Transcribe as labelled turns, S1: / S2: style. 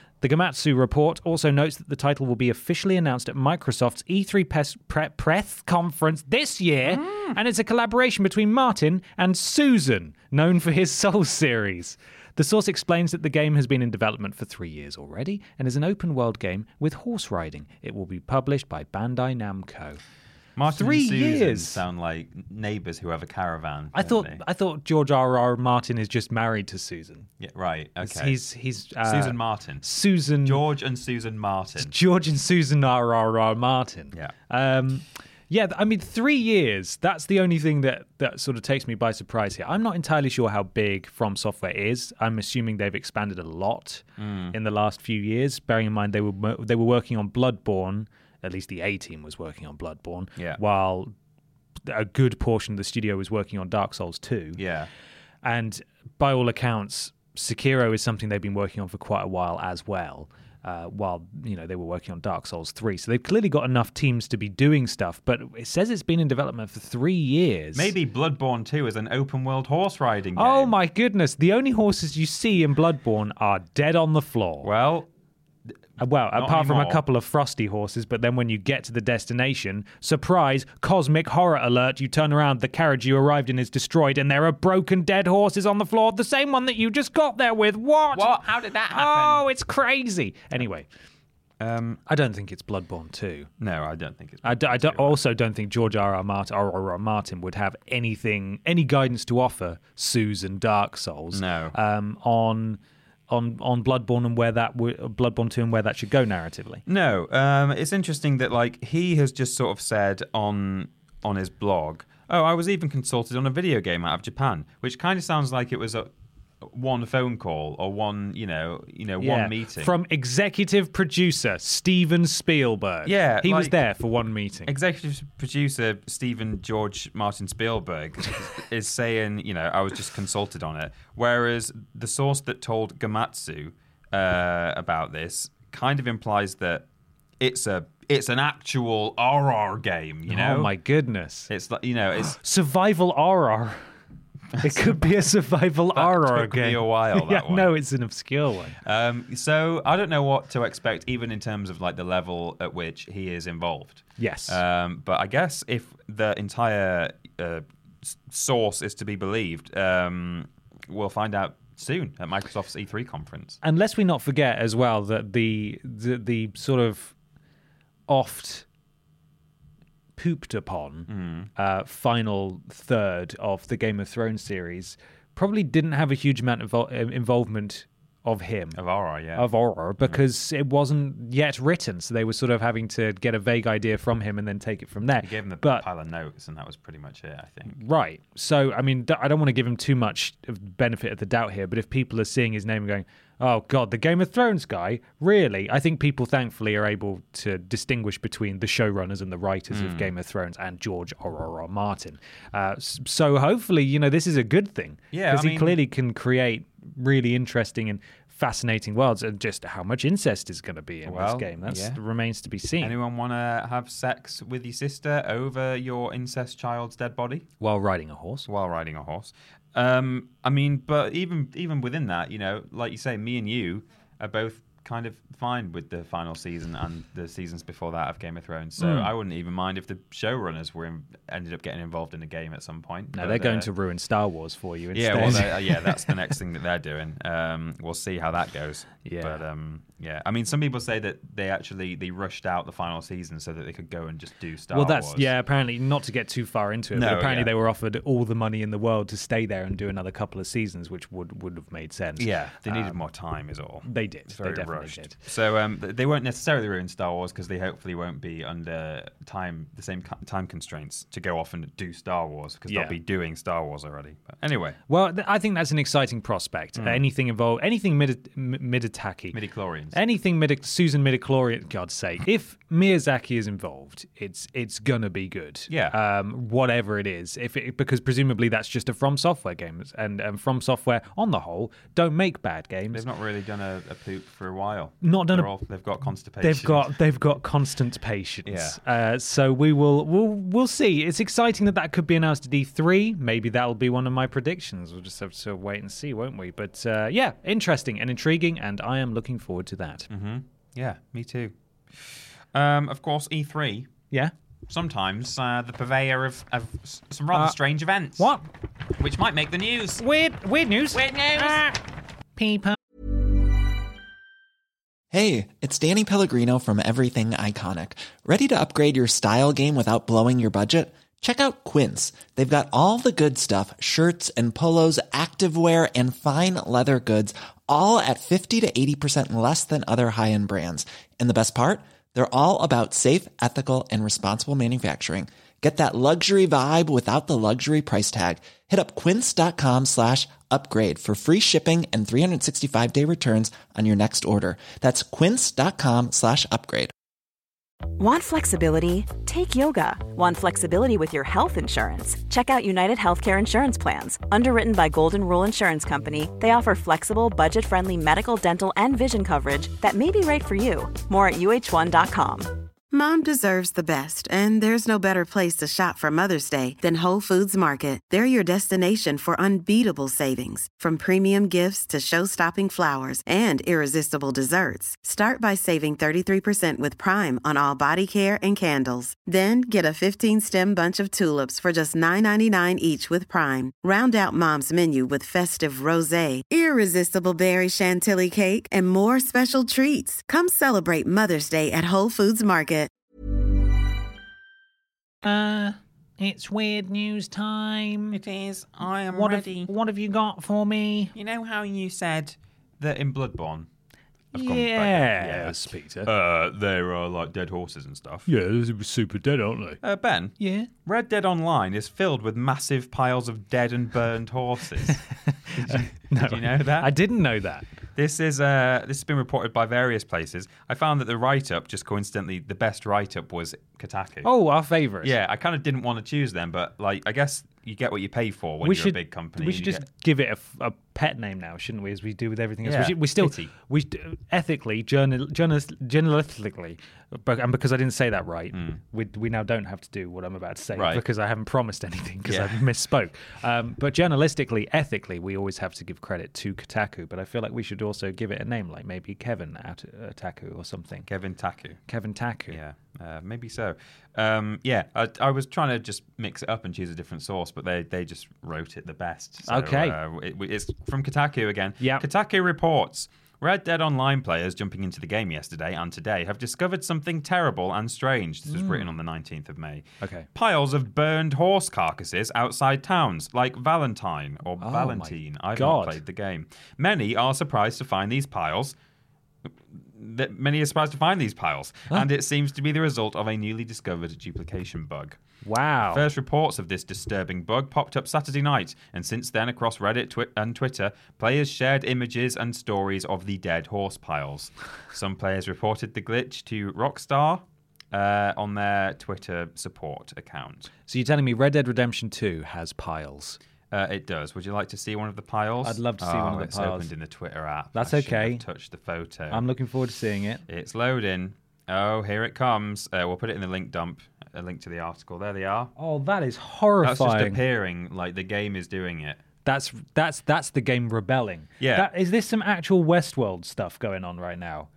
S1: The Gamatsu report also notes that the title will be officially announced at Microsoft's E3 pes- pre- press conference this year,
S2: Mm.
S1: and it's a collaboration between Martin and Susan, known for his Soul series. The source explains that the game has been in development for three years already and is an open world game with horse riding. It will be published by Bandai Namco.
S2: Martin
S1: Three
S2: and Susan
S1: years.
S2: sound like neighbours who have a caravan.
S1: I
S2: don't
S1: thought
S2: they?
S1: I thought George R. R. Martin is just married to Susan.
S2: Yeah, right. Okay.
S1: He's he's uh,
S2: Susan Martin.
S1: Susan
S2: George and Susan Martin.
S1: George and Susan R. R. R. Martin.
S2: Yeah.
S1: Um, Yeah, th- I mean, three years. That's the only thing that that sort of takes me by surprise here. I'm not entirely sure how big From Software is. I'm assuming they've expanded a lot
S2: Mm.
S1: in the last few years. Bearing in mind they were mo- they were working on Bloodborne. At least the A team was working on Bloodborne.
S2: Yeah.
S1: While a good portion of the studio was working on Dark Souls 2.
S2: Yeah.
S1: And by all accounts, Sekiro is something they've been working on for quite a while as well. Uh, while you know they were working on Dark Souls three, so they've clearly got enough teams to be doing stuff. But it says it's been in development for three years.
S2: Maybe Bloodborne 2 is an open world horse riding game.
S1: Oh my goodness! The only horses you see in Bloodborne are dead on the floor.
S2: Well,
S1: Uh, well, apart from
S2: anymore.
S1: a couple of frosty horses, but then when you get to the destination, surprise, cosmic horror alert, you turn around, the carriage you arrived in is destroyed, and there are broken dead horses on the floor, the same one that you just got there with. What?
S2: What? How did that happen?
S1: Oh, it's crazy. Anyway,
S2: um,
S1: I don't think it's Bloodborne 2.
S2: no, I don't think it's.
S1: I, d- I don't- also don't think George R. R. Martin, R. R. R. Martin would have anything, any guidance to offer Susan Dark Souls
S2: No.
S1: um, on on on Bloodborne and where that would Bloodborne two and where that should go narratively.
S2: No, um, it's interesting that like he has just sort of said on on his blog, "Oh, I was even consulted on a video game out of Japan," which kind of sounds like it was a one phone call or one, you know, you know,
S1: Yeah,
S2: one meeting.
S1: from executive producer Steven Spielberg.
S2: Yeah,
S1: he was
S2: like-
S1: there for one meeting.
S2: executive producer Steven George Martin Spielberg is saying, you know, I was just consulted on it. Whereas the source that told Gamatsu uh, about this kind of implies that it's a it's an actual RR game, you know.
S1: oh my goodness!
S2: It's like you know, it's
S1: Survival horror. It could be a survival horror
S2: took me
S1: again.
S2: a while,
S1: yeah,
S2: that one.
S1: no, it's an obscure one.
S2: um, so I don't know what to expect, even in terms of like the level at which he is involved.
S1: Yes.
S2: Um, but I guess if the entire uh, s- source is to be believed, um, we'll find out soon at Microsoft's E3 conference.
S1: and lest we not forget as well that the the, the sort of oft pooped upon
S2: Mm.
S1: uh, final third of the Game of Thrones series probably didn't have a huge amount of vol- um, involvement of him
S2: Of Mm-hmm. Aura, yeah.
S1: of horror because it wasn't yet written so they were sort of having to get a vague idea from him and then take it from there
S2: I gave him the
S1: but
S2: pile of notes, and that was pretty much it, I think.
S1: Right. So, I mean, th- I don't want to give him too much of benefit of the doubt here, but if people are seeing his name and going, oh, God, the Game of Thrones guy, really? I think people thankfully are able to distinguish between the showrunners and the writers
S2: Hmm.
S1: of Game of Thrones and George R. R. R. Martin. Uh, s- so, hopefully, you know, this is a good thing.
S2: Yeah,
S1: Because
S2: I
S1: he
S2: mean-
S1: clearly can create really interesting and fascinating worlds and just how much incest is going to be in
S2: Well,
S1: this game. That
S2: yeah.
S1: remains to be seen.
S2: Anyone want to have sex with your sister over your incest child's dead body?
S1: While riding a horse.
S2: while riding a horse. Um, I mean, but even even within that, you know, like you say, me and you are both kind of fine with the final season and the seasons before that of Game of Thrones.
S1: Hmm.
S2: So I wouldn't even mind if the showrunners were in, ended up getting involved in a game at some point.
S1: No,
S2: But,
S1: they're going
S2: uh,
S1: to ruin Star Wars for you instead.
S2: yeah, well, they- uh, yeah, that's the next thing that they're doing. Um, we'll see how that goes.
S1: Yeah.
S2: but um, yeah, I mean, some people say that they actually they rushed out the final season so that they could go and just do Star
S1: well, that's
S2: Wars.
S1: yeah. Apparently, not to get too far into it,
S2: No,
S1: but apparently
S2: yeah.
S1: they were offered all the money in the world to stay there and do another couple of seasons, which would would have made sense.
S2: yeah. They needed
S1: Uh,
S2: more time, is all.
S1: they did.
S2: It's very
S1: they definitely
S2: rushed.
S1: did.
S2: So um, th- they won't necessarily ruin Star Wars because they hopefully won't be under time the same co- time constraints to go off and do Star Wars because
S1: Yeah.
S2: they'll be doing Star Wars already. But anyway,
S1: Well, th- I think that's an exciting prospect.
S2: Mm.
S1: Anything involved, anything mid Miditaki,
S2: midi chlorians.
S1: anything Midi- Susan Midichlorian, God's sake. If Miyazaki is involved, it's it's gonna be good.
S2: Yeah.
S1: Um, whatever it is, if it, because presumably that's just a From Software game, and and From Software on the whole don't make bad games.
S2: They've not really done a, a poop for a while.
S1: Not done
S2: They're
S1: a-
S2: all- they've got constipation.
S1: They've got they've got constant patience.
S2: Yeah.
S1: Uh, so we will we'll we'll see. It's exciting that that could be announced at E3. Maybe that'll be one of my predictions. We'll just have to wait and see, won't we? But uh, yeah, interesting and intriguing, and I am looking forward to that.
S2: Mm-hmm. Yeah, me too. Um, of course, E3
S1: Yeah.
S2: sometimes uh, the purveyor of, of s- some rather strange events.
S1: Uh, What
S2: Which might make the news.
S1: weird weird news?
S2: Weird news.
S1: Ah. People.
S3: Hey, it's Danny Pellegrino from Everything Iconic. Ready to upgrade your style game without blowing your budget? Check out Quince. They've got all the good stuff shirts and polos, activewear, and fine leather goods, all at 50 to 80% less than other high end brands. And the best part? They're all about safe, ethical, and responsible manufacturing. Get that luxury vibe without the luxury price tag. Hit up quince.com slash upgrade for free shipping and 365-day returns on your next order. That's quince.com slash upgrade.
S4: Want flexibility? Take yoga. Want flexibility with your health insurance? Check out United Healthcare Insurance Plans. Underwritten by Golden Rule Insurance Company, they offer flexible, budget friendly medical, dental, and vision coverage that may be right for you. More at uh1.com.
S5: Mom deserves the best, and there's no better place to shop for Mother's Day than Whole Foods Market. They're your destination for unbeatable savings, from premium gifts to show-stopping flowers and irresistible desserts. Start by saving 33% with Prime on all body care and candles. Then get a 15-stem bunch of tulips for just $9.99 each with Prime. Round out Mom's menu with festive rosé, irresistible berry chantilly cake, and more special treats. Come celebrate Mother's Day at Whole Foods Market.
S1: Uh, it's weird news time.
S2: It is. I am
S1: What have,
S2: ready.
S1: what have you got for me?
S2: You know how you said that in Bloodborne? I've gone back-
S1: Yes, Peter.
S2: Uh, there are like dead horses and stuff.
S1: yeah, they're super dead, aren't they?
S2: Uh, ben,
S1: Yeah.
S2: Red Dead Online is filled with massive piles of dead and burned horses. did, you, did you know that?
S1: I didn't know that.
S2: This is uh, this has been reported by various places. I found that the write-up, just coincidentally, the best write-up was Kotaku.
S1: Oh, our favourite.
S2: yeah. I kind of didn't want to choose them, but like, I guess you get what you pay for when
S1: we
S2: you're
S1: should
S2: a big company.
S1: We
S2: and
S1: should
S2: you
S1: just
S2: get-
S1: give it a f- a, pet name now, shouldn't we? As we do with everything else,
S2: Yeah,
S1: we, should, we still
S2: pity.
S1: we should- ethically, journal, journalist, journalistically, but and because I didn't say that right, we we now don't have to do what I'm about to say
S2: Hmm. Right.
S1: because I haven't promised anything because
S2: Yeah.
S1: I misspoke. Um, but journalistically, ethically, we always have to give credit to Kotaku, but I feel like we should also give it a name, like maybe Kevin at uh, Taku or something.
S2: Kevin Taku.
S1: Kevin Taku.
S2: Yeah, uh, maybe so. Um, yeah, I, I was trying to just mix it up and choose a different source, but they, they just wrote it the best. So,
S1: Okay.
S2: uh, it- it's from Kotaku again.
S1: Yep.
S2: Kotaku reports. Red Dead Online players jumping into the game yesterday and today have discovered something terrible and strange. This was written on the 19th of May.
S1: Okay.
S2: Piles of burned horse carcasses outside towns like Valentine or
S1: Oh my
S2: Valentine. I've not
S1: God.
S2: played the game. Many are surprised to find these piles that many are surprised to find these piles, and it seems to be the result of a newly discovered duplication bug.
S1: Wow.
S2: First reports of this disturbing bug popped up Saturday night, and since then, across Reddit twi- and Twitter, players shared images and stories of the dead horse piles. Some players reported the glitch to Rockstar uh, on their Twitter support account.
S1: so you're telling me Red Dead Redemption 2 has piles.
S2: Uh, it does. Would you like to see one of the piles?
S1: I'd love to see
S2: one
S1: one of the
S2: it's
S1: piles.
S2: opened in the Twitter app.
S1: That's
S2: I should have
S1: okay.
S2: touched the photo.
S1: I'm looking forward to seeing it.
S2: It's loading. Oh, here it comes. Uh, we'll put it in the link dump. A link to the article. There they are.
S1: Oh, that is
S2: That's
S1: horrifying.
S2: just appearing like the game is doing it.
S1: That's that's that's the game rebelling.
S2: Yeah.
S1: That, is this some actual Westworld stuff going on right now?